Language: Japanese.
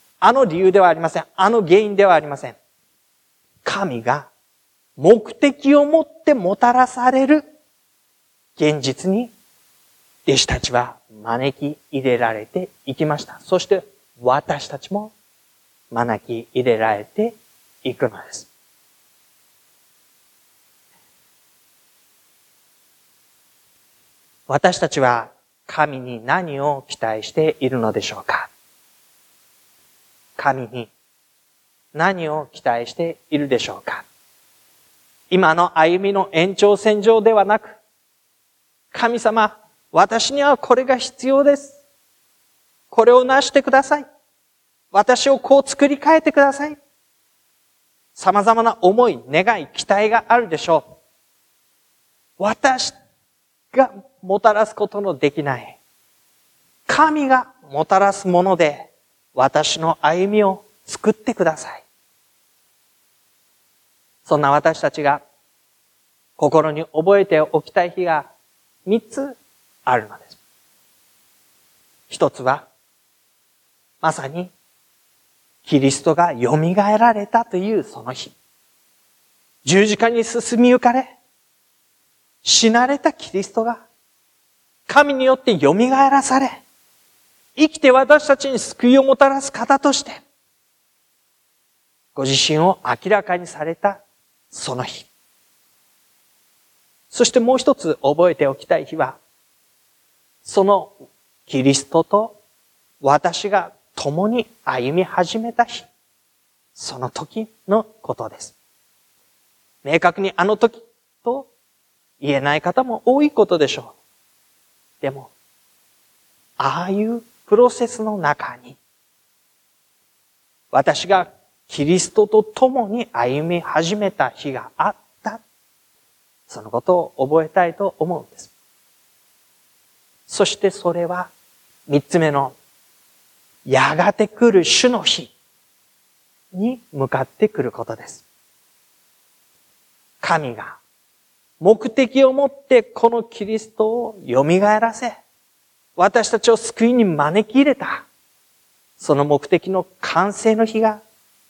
あの理由ではありません。あの原因ではありません。神が目的を持ってもたらされる現実に弟子たちは招き入れられていきました。そして私たちも招き入れられていくのです。私たちは神に何を期待しているのでしょうか神に何を期待しているでしょうか？今の歩みの延長線上ではなく、神様、私にはこれが必要です。これを成してください。私をこう作り変えてください。様々な思い、願い、期待があるでしょう。私がもたらすことのできない。神がもたらすもので、私の歩みを作ってください。そんな私たちが心に覚えておきたい日が三つあるのです。一つは、まさにキリストが蘇られたというその日。十字架に進みゆかれ、死なれたキリストが神によって蘇らされ、生きて私たちに救いをもたらす方として、ご自身を明らかにされたその日。そしてもう一つ覚えておきたい日は、そのキリストと私が共に歩み始めた日。その時のことです。明確にあの時と言えない方も多いことでしょう。でも、ああいうプロセスの中に、私がキリストと共に歩み始めた日があった。そのことを覚えたいと思うんです。そしてそれは三つ目のやがて来る主の日に向かってくることです。神が目的を持ってこのキリストを蘇らせ、私たちを救いに招き入れた。その目的の完成の日が